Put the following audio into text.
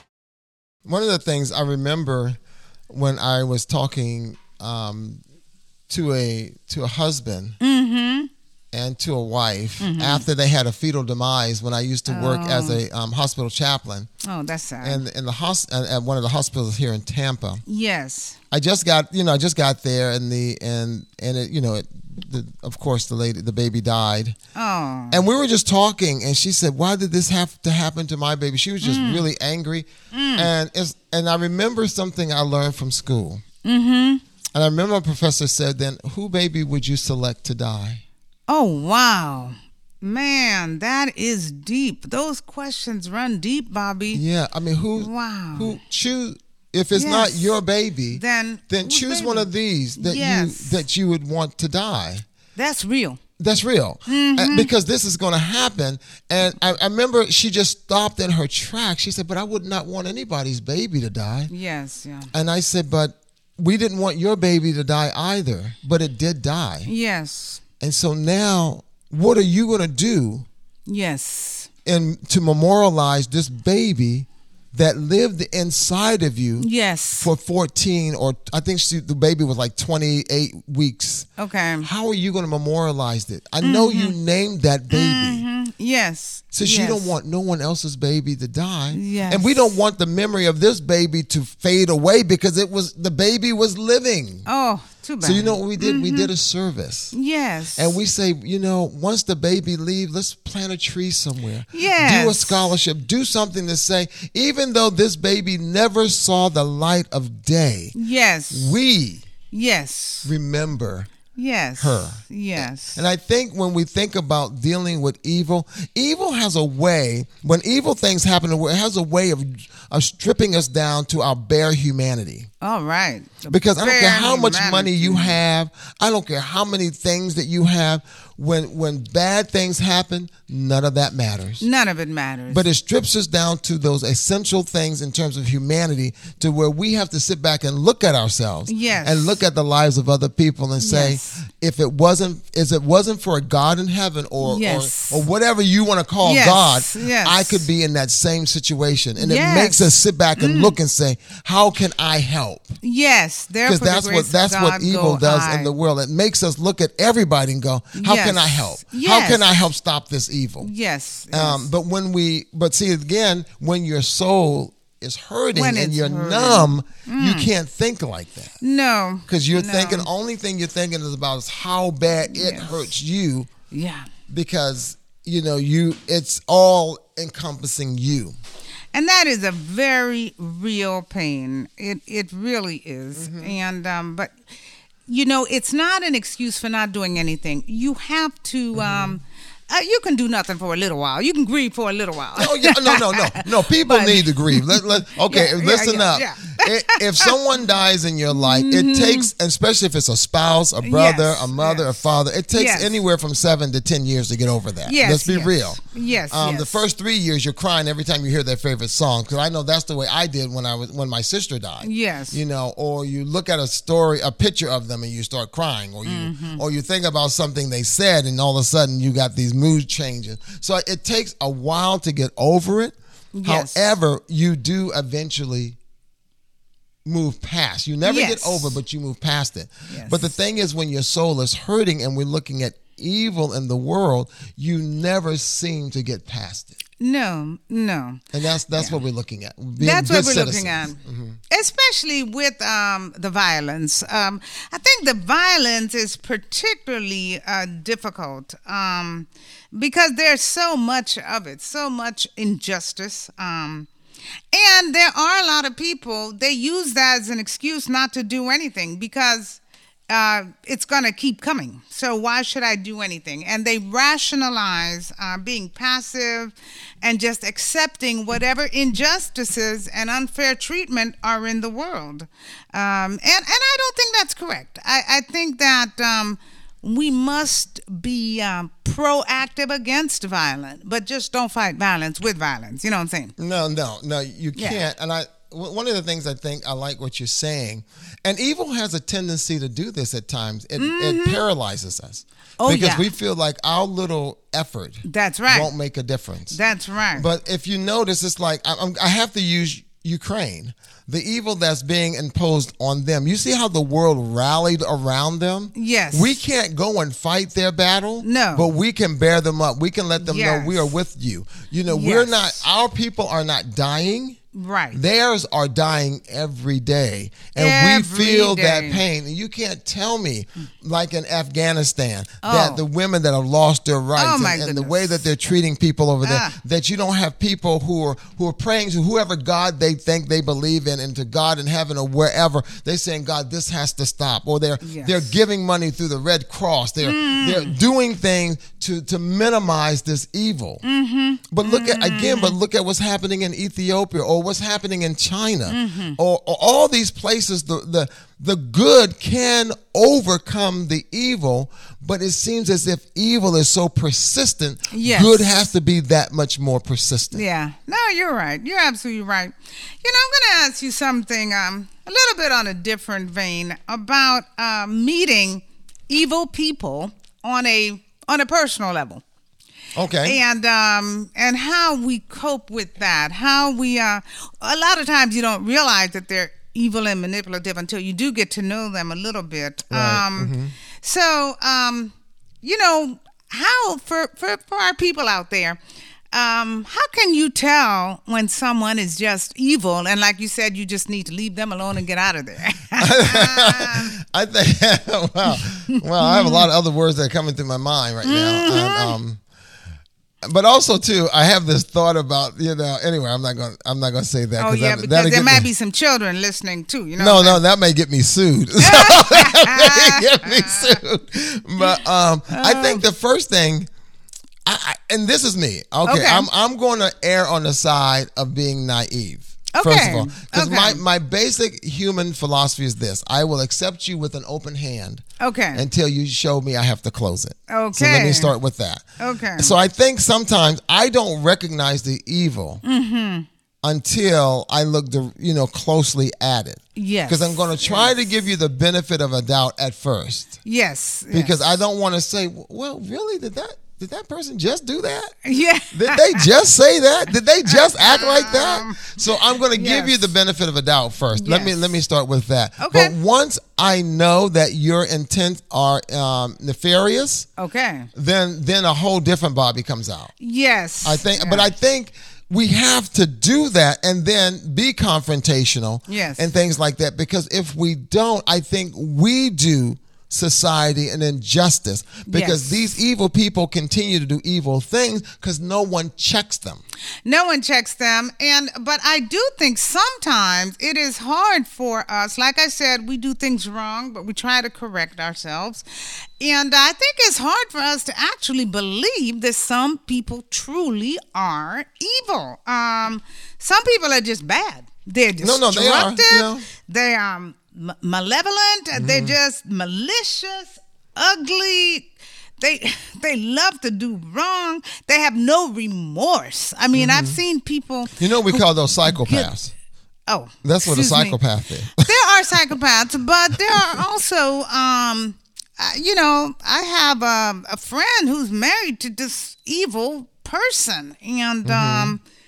One of the things I remember when I was talking um, to a to a husband and to a wife after they had a fetal demise, when I used to work as a um, hospital chaplain Oh, that's sad. and in the hos- uh, at at one of the hospitals here in Tampa. yes. I just got you know I just got there and the and and it you know it. The, of course, the lady, the baby died, Oh, and we were just talking, and she said, "Why did this have to happen to my baby?" She was just Mm. really angry, and it's and I remember something I learned from school, mm-hmm. and I remember a professor said, "Then who baby would you select to die?" oh, wow, man, that is deep. Those questions run deep, Bobby. Yeah, I mean, who Wow. who choose if it's not Yes. your baby, Then then whose choose baby? one of these that Yes. you that you would want to die. That's real. That's real. And- because this is going to happen. And I, I remember she just stopped in her tracks. She said, But I would not want anybody's baby to die. Yes. Yeah. And I said, But we didn't want your baby to die either, but it did die. Yes. And so now, what are you going to do Yes. in, to memorialize this baby that lived inside of you Yes. for 14 or I think she, the baby was like 28 weeks? okay. How are you going to memorialize it? I know you named that baby. Mm, Yes. Since you don't Yes. want no one else's baby to die. Yes. And we don't want the memory of this baby to fade away because it was the baby was living. Oh, too bad. So you know what we did? We Mm-hmm. did a service. Yes. And we say, you know, once the baby leaves, let's plant a tree somewhere. Do a Yes. scholarship. Do something to say, even though this baby never saw the light of day, Yes. we yes. remember Yes. her. Yes. And I think when we think about dealing with evil, evil has a way, when evil things happen, it has a way of, of stripping us down to our bare humanity. All right. Because I don't care Bare how much humanity. Mm-hmm. money you have, I don't care how many things that you have, when, when bad things happen, none of that matters. None of it matters. But it strips us down to those essential things in terms of humanity to where we have to sit back and look at ourselves. Yes. And look at the lives of other people and say, Yes. if it wasn't if it wasn't for a God in heaven or Yes. or, or whatever you want to call Yes, God, yes. I could be in that same situation. And Yes. Mm. it makes us sit back and look and say, How can I help? yes, Because because that's what that's what evil does in the world. It makes us look at everybody and go, How can I Yes, help? How yes. can I help stop this evil? Yes. Um, yes. but when we, but see again, when your soul is hurting When and it's you're hurting. numb, you can't think like that no. because you're No. thinking only thing you're thinking is about is how bad it hurts you Yeah. because you know you it's all encompassing you. And that is a very real pain. It it really is. Mm-hmm. And um but you know, it's not an excuse for not doing anything. You have to Mm-hmm. um uh, you can do nothing for a little while. You can grieve for a little while. Oh yeah, no, no, no, no. People But- need to grieve. Let, let, okay, Yeah, yeah, listen yeah, up. yeah. Mm-hmm. I- if someone dies in your life, it takes, especially if it's a spouse, a brother, Yes, a mother, a yes. father, it takes Yes. anywhere from seven to ten years to get over that. Yes, Let's be yes. real. Yes, Um, The yes. first three years, you're crying every time you hear their favorite song because I know that's the way I did when I was when my sister died. Yes. You know, or you look at a story, a picture of them, and you start crying, or you Mm-hmm. or you think about something they said, and all of a sudden you got these mood changes. So it takes a while to get over it. Yes. However, you do eventually move past. You never Yes. get over, but you move past it. Yes. But the thing is, when your soul is hurting and we're looking at evil in the world, you never seem to get past it. No, no. And that's that's what we're looking at. Being That's what good we're citizens. Mm-hmm. looking at, especially with um, the violence. Um, I think the violence is particularly uh, difficult um, because there's so much of it, so much injustice. Um, and there are a lot of people, they use that as an excuse not to do anything because uh, it's going to keep coming. So why should I do anything? And they rationalize uh, being passive and just accepting whatever injustices and unfair treatment are in the world. Um, and and I don't think that's correct. I, I think that um, we must be um, proactive against violence, but just don't fight violence with violence. You know what I'm saying? No, no, no, you Yeah. can't. And I, w- one of the things I think I like what you're saying, and evil has a tendency to do this at times. It, it paralyzes us Mm-hmm. Oh, because yeah. we feel like our little effort That's right. won't make a difference. That's right. But if you notice, it's like I, I'm, I have to use Ukraine, the evil that's being imposed on them. You see how the world rallied around them? Yes. We can't go and fight their battle. No. But we can bear them up. We can let them Yes. know we are with you. You know, we're Yes. not, our people are not dying. right. Theirs are dying every day, and Every we feel that day. pain. And you can't tell me, like in Afghanistan, Oh. that the women that have lost their rights Oh, and- my and, the way goodness. that they're treating people over there, Ah. that you don't have people who are who are praying to whoever God they think they believe in, and to God in heaven or wherever they're saying, God, this has to stop, or they're Yes. Mm. they're giving money through the Red Cross, they're they're doing things to to minimize this evil. Mm-hmm. But look at again, Mm. but look at what's happening in Ethiopia or what's happening in China Mm-hmm. or, or all these places. The, the the good can overcome the evil, but it seems as if evil is so persistent. Yes. Good has to be that much more persistent. Yeah. No, you're right. You're absolutely right. You know, I'm going to ask you something um, a little bit on a different vein about uh, meeting evil people on a on a personal level Okay. and um and how we cope with that how we uh a lot of times you don't realize that they're evil and manipulative until you do get to know them a little bit Right, Mm-hmm. um so um you know how for, for for our people out there um how can you tell when someone is just evil and like you said you just need to leave them alone and get out of there I think. wow. Well, I have a lot of other words that are coming through my mind right now. Mm-hmm. And, um, but also too, I have this thought about you know. Anyway, I'm not going. to I'm not going to say that. oh yeah that- because that'll there get might me- be some children listening too you know No, no, that may get me sued. So, that may get me sued. But um, Uh. I think the first thing, I, I, and this is me. Okay, Okay. I'm I'm going to err on the side of being naive. First Okay, of all, because okay. my, my basic human philosophy is this: I will accept you with an open hand okay until you show me I have to close it. So let Okay. me start with that. Okay. So I think sometimes I don't recognize the evil Mm-hmm. until I look, the, you know, closely at it. Yes. Because I'm going to try to give you the benefit of a doubt at first, yes yes. because I don't want to say, well, really, did that did that person just do that? yeah Did they just say that? Did they just act like that? So I'm going to give Um, Yes. you the benefit of a doubt first. Let me Yes. let me start with that. Okay. But once I know that your intents are um, nefarious, okay then then a whole different Bobby comes out. Yes. I think, but I think we have to do that and then be confrontational Yes. and things like that because if we don't, I think we do society an injustice because Yes. these evil people continue to do evil things because no one checks them. no one checks them and but I do think sometimes it is hard for us. Like I said, we do things wrong, but we try to correct ourselves. And I think it's hard for us to actually believe that some people truly are evil. Um some people are just bad. They're No, destructive. no, they are, yeah. They are m- malevolent. They're Mm-hmm. just malicious, ugly. They they love to do wrong. They have no remorse. I mean, I've Mm-hmm. seen people. You know, we call those psychopaths. Oh, That's what a excuse me. psychopath is. there are psychopaths, but there are also, um, uh, you know, I have um, a friend who's married to this evil person, and Mm-hmm. um,